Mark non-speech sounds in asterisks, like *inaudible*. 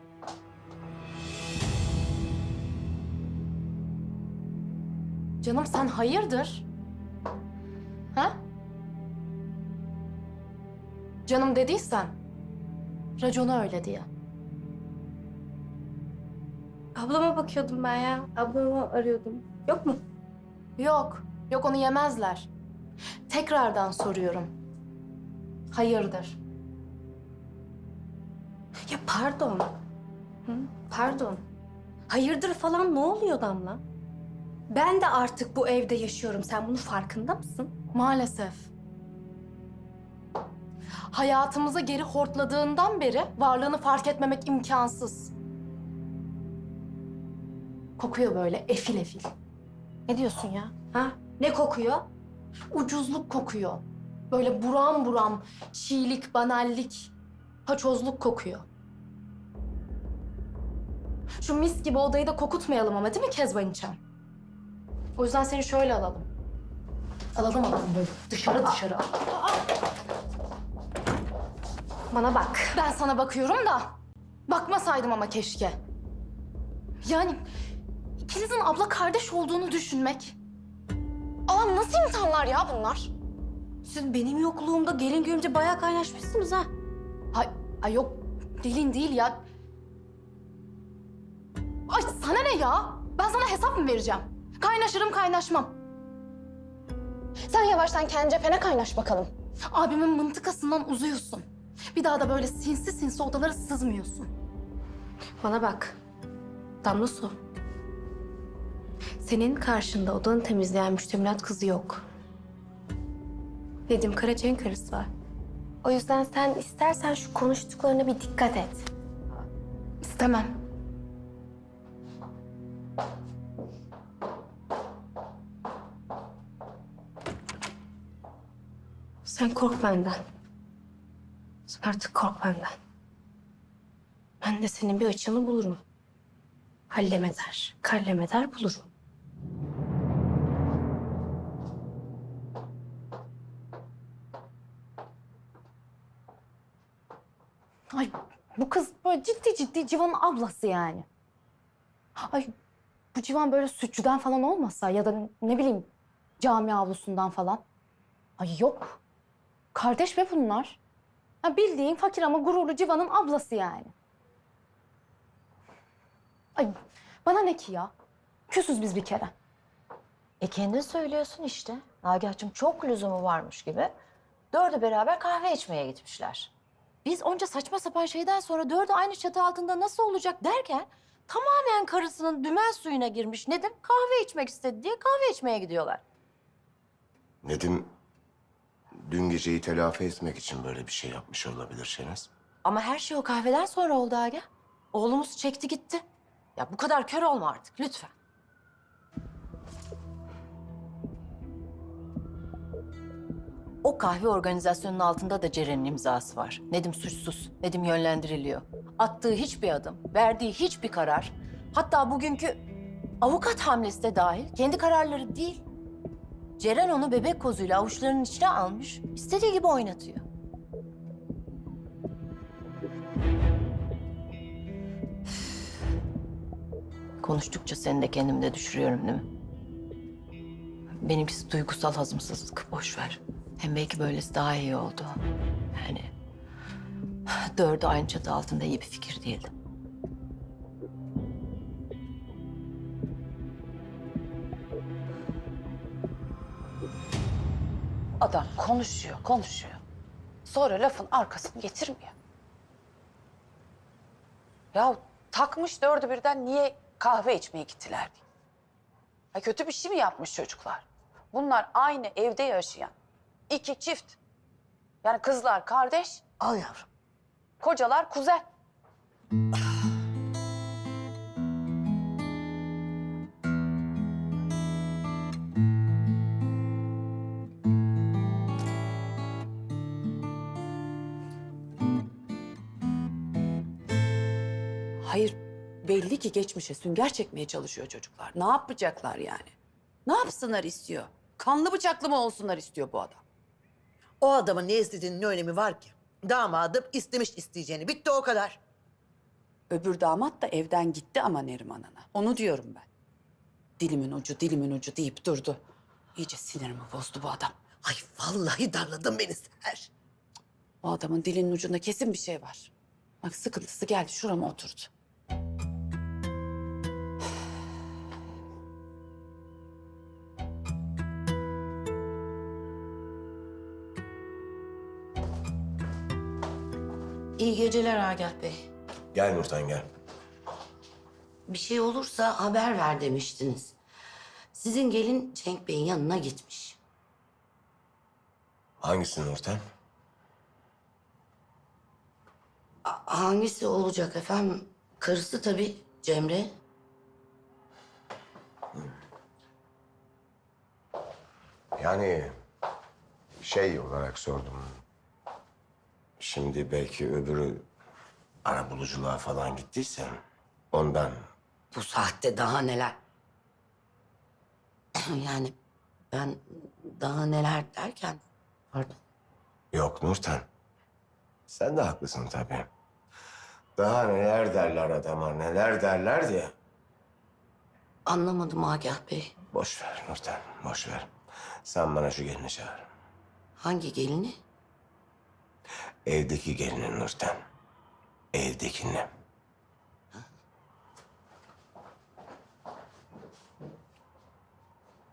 Canım sen hayırdır? Ha? Canım dediysen, raconu öyle diye. Ablama bakıyordum ben ya. Ablamı arıyordum. Yok mu? Yok, yok onu yemezler. Tekrardan soruyorum. Hayırdır? Ya pardon. Hı? Pardon. Hayırdır falan ne oluyor Damla? Ben de artık bu evde yaşıyorum. Sen bunun farkında mısın? Maalesef. Hayatımıza geri hortladığından beri varlığını fark etmemek imkansız. Kokuyor böyle efil efil. Ne diyorsun ya? Ha? Ne kokuyor? Ucuzluk kokuyor. Böyle buram buram çiğlik, banallik, paçozluk kokuyor. Şu mis gibi odayı da kokutmayalım ama değil mi Kezban İçen? O yüzden seni şöyle alalım. Alalım alalım böyle dışarı dışarı. Bana bak. Ben sana bakıyorum da bakmasaydım ama keşke. Yani ikinizin abla kardeş olduğunu düşünmek. Allah'ım nasıl imtihanlar ya bunlar? Siz benim yokluğumda gelin görünce bayağı kaynaşmışsınız ha. Ay, ay yok dilin değil ya. Ay sana ne ya? Ben sana hesap mı vereceğim? Kaynaşırım kaynaşmam. Sen yavaştan kendi cephene kaynaş bakalım. Abimin mıntıkasından uzuyorsun. Bir daha da böyle sinsi sinsi odalara sızmıyorsun. Bana bak. Damla su. Senin karşında odanı temizleyen müştemilat kızı yok. Nedim Karaçay'ın karısı var. O yüzden sen istersen şu konuştuklarına bir dikkat et. İstemem. Sen kork benden. Sen artık kork benden. Ben de senin bir açığını bulurum. Hallem eder, kallem eder bulurum. Bu kız böyle ciddi ciddi Civan'ın ablası yani. Ay bu Civan böyle sütçüden falan olmasa ya da ne bileyim cami avlusundan falan. Ay yok. Kardeş be bunlar. Ha bildiğin fakir ama gururlu Civan'ın ablası yani. Ay bana ne ki ya? Küsüz biz bir kere. E kendin söylüyorsun işte. Nagah'cığım çok lüzumu varmış gibi. Dördü beraber kahve içmeye gitmişler. Biz onca saçma sapan şeyden sonra dördü aynı çatı altında nasıl olacak derken... ...tamamen karısının dümen suyuna girmiş Nedim kahve içmek istedi diye kahve içmeye gidiyorlar. Nedim dün geceyi telafi etmek için böyle bir şey yapmış olabilir Şeniz. Ama her şey o kahveden sonra oldu Agah. Oğlumuz çekti gitti. Ya bu kadar kör olma artık lütfen. O kahve organizasyonunun altında da Ceren'in imzası var. Nedim suçsuz, Nedim yönlendiriliyor. Attığı hiçbir adım, verdiği hiçbir karar, hatta bugünkü avukat hamlesi de dahil kendi kararları değil. Ceren onu bebek kozuyla avuçlarının içine almış, istediği gibi oynatıyor. *sighs* Konuştukça seni de kendimde düşürüyorum değil mi? Benimkisi duygusal hazımsızlık. Boş ver. Hem belki böylesi daha iyi oldu. Yani dördü aynı çatı altında iyi bir fikir değildi. Adam konuşuyor, konuşuyor. Sonra lafın arkasını getirmiyor. Ya takmış dördü birden niye kahve içmeye gittiler diye. Ha, kötü bir şey mi yapmış çocuklar? Bunlar aynı evde yaşayan iki çift. Yani kızlar kardeş, Al yavrum. kocalar kuzen. Hayır belli ki geçmişe sünger çekmeye çalışıyor çocuklar. Ne yapacaklar yani? Ne yapsınlar istiyor? Kanlı bıçaklı mı olsunlar istiyor bu adam? O adamın ne istediğinin ne önemi var ki? Damadım istemiş isteyeceğini. Bitti o kadar. Öbür damat da evden gitti ama Neriman Ana. Onu diyorum ben. Dilimin ucu, dilimin ucu deyip durdu. İyice sinirimi bozdu bu adam. Ay vallahi darladın beni Seher. O adamın dilinin ucunda kesin bir şey var. Bak sıkıntısı geldi şurama oturdu. İyi geceler Agah Bey. Gel Nurten gel. Bir şey olursa haber ver demiştiniz. Sizin gelin Cenk Bey'in yanına gitmiş. Hangisi Nurten? A- hangisi olacak efendim? Karısı tabii Cemre. Yani şey olarak sordum. Şimdi belki öbürü ara buluculuğa falan gittiyse ondan. Bu saatte daha neler? *clears throat* yani ben daha neler derken... Pardon. Yok Nurten. Sen de haklısın tabii. Daha neler derler adama, neler derler diye. Anlamadım Agah Bey. Boş ver Nurten, boş ver. Sen bana şu gelini çağır. Hangi gelini? Evdeki gelinin Nurten. Evdekini.